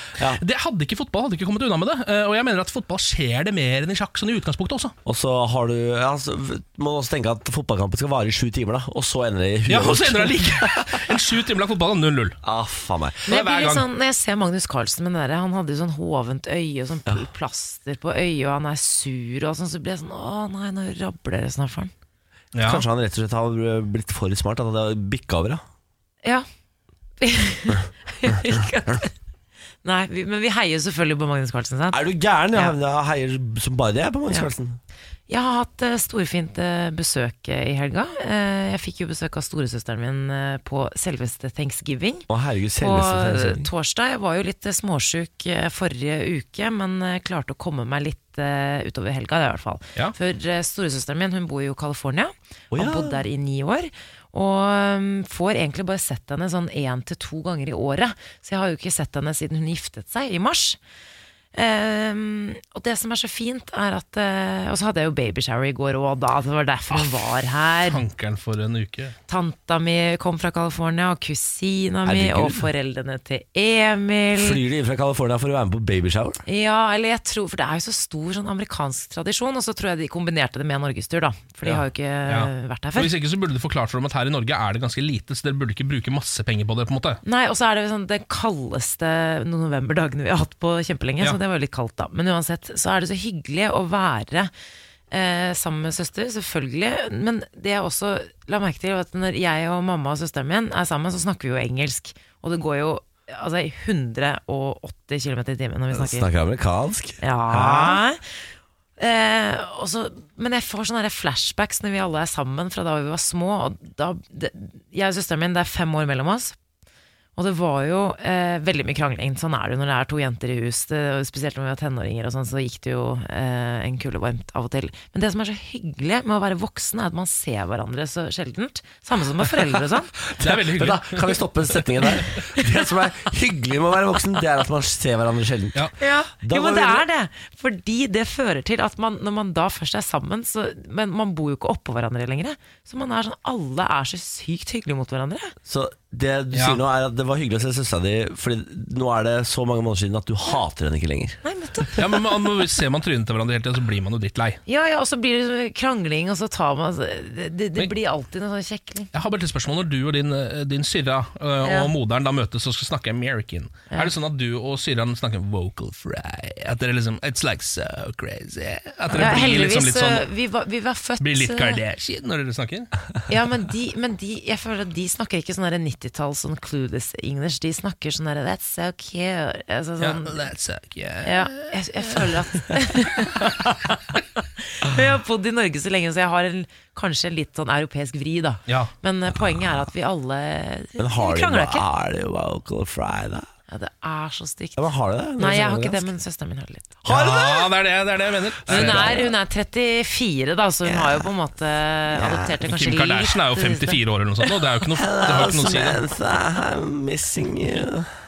Det hadde ikke fotball hadde ikke kommet unna med det. eh, og jeg mener at fotball skjer det mer enn i sjakk sånn i utgangspunktet også. Og så har du ja, så må du også tenke at fotballkampen skal vare i sju timer, da. Og så ender det i Ja, og så ender det like En sju timer lang fotball og 0-0. Ah, faen meg. Men jeg blir litt sånn, når jeg ser Magnus Carlsen med den der, han hadde jo sånn hovent øye og sånn pl- plaster på øyet, og han er sur og sånn, så blir jeg sånn Å nei, nå rabler det snart for han. Ja. Kanskje han rett og slett har blitt for smart? At det har bikka over, ja. Ja. nei, vi, men vi heier jo selvfølgelig på Magnus Carlsen, sant? Er du gæren? Jeg Ja. jeg heier som bare det jeg, på Magnus Ja. Carlsen. Jeg har hatt eh, storfint eh, besøk eh, i helga. Eh, Jeg fikk jo besøk av storesøsteren min eh, på selveste thanksgiving. Å herregud, på selveste eh, thanksgiving. torsdag. Jeg var jo litt eh, småsjuk eh, forrige uke, men eh, klarte å komme meg litt eh, utover helga, det i hvert fall. For eh, storesøsteren min hun bor jo i California. Å, Har ja. bodd der i ni år. Og um, får egentlig bare sett henne sånn én til to ganger i året. Så jeg har jo ikke sett henne siden hun giftet seg i mars. Ehm, og det som er så fint, er at eh, Og så hadde jeg jo babyshower i går òg, da. Det var derfor Ah, hun var her. Tankeren for en uke. Tanta mi kom fra California, og kusina mi, Herregud. og foreldrene til Emil. Flyr de inn fra California for å være med på babyshower? Ja, eller jeg tror, for det er jo så stor sånn amerikansk tradisjon, og så tror jeg de kombinerte det med en norgestur, da. For de Ja. har jo ikke Ja. vært her Og før. Hvis ikke så burde du forklart for dem at her i Norge er det ganske lite, så dere burde ikke bruke masse penger på det. på en måte Nei, og så er det sånn den kaldeste novemberdagene vi har hatt på kjempelenge, Ja. så det var jo litt kaldt da. Men uansett, så er det så hyggelig å være eh, sammen med søster, selvfølgelig. Men det jeg også la merke til, var at når jeg og mamma og søsteren min er sammen, så snakker vi jo engelsk. Og det går jo altså, i 180 km i timen når vi snakker. Snakker amerikansk? Ja. Eh, og så- men jeg får sånne her flashbacks når vi alle er sammen fra da vi var små. Og da, det, jeg og søsteren min, det er fem år mellom oss. Og det var jo eh, veldig mye krangling. Sånn er det jo når det er to jenter i hus. Det, og spesielt når vi var tenåringer, og sånn, så gikk det jo eh, en kule varmt av og til. Men det som er så hyggelig med å være voksen, er at man ser hverandre så sjeldent. Samme som med foreldre og sånn. Det er veldig hyggelig. Men da, kan vi stoppe setningen der? Det som er hyggelig med å være voksen, det er at man ser hverandre sjelden. Ja. Da jo, men går det vi er det. Fordi det fører til at man, når man da først er sammen så, Men man bor jo ikke oppå hverandre lenger. Så man er sånn, alle er så sykt hyggelige mot hverandre. Så det du Ja. sier nå er at det var hyggelig å se søstera di, Fordi nå er det så mange måneder siden at du hater henne ikke lenger. Ja, men man, man, Ser man trynet til hverandre hele tiden, så blir man jo drittlei. Ja, ja, og så blir det krangling, og så tar man Det, det, det blir alltid noe sånn kjekling. Jeg har bare et spørsmål Når du og din, eh, din Syrra eh, Ja. og moderen da møtes og skal snakke American, Ja. er det sånn at du og Syrran snakker vocal fry? At dere liksom It's like so crazy. At dere Ja, blir heldigvis, liksom litt eh, sånn vi, var, vi var født Blir litt eh, Kardashian når dere snakker? Ja, men de, men de Jeg føler at de snakker ikke sånn der 90-talls sånn clueless English. De snakker sånn der That's so cute. Altså, Ja, sånn, that's so cute. Ja, jeg, jeg føler at Men Jeg har bodd i Norge så lenge, så jeg har en, kanskje en litt sånn europeisk vri, da. Ja. Men eh, poenget er at vi alle Men har vi de, krangler ikke. er det jo vocal fry, da? Ja, det er så stygt. Ja, men har de det? Nei, jeg har ikke det, men søsteren min har det litt. Har du det? Ja, det er det, det er det jeg mener. Hun er, hun er 34, da, så hun har jo på en måte adoptert det kanskje Kim Kardashian er jo 54 år eller noe sånt, og det er jo ikke noe, det har jo ikke noe å si. det. I'm missing you.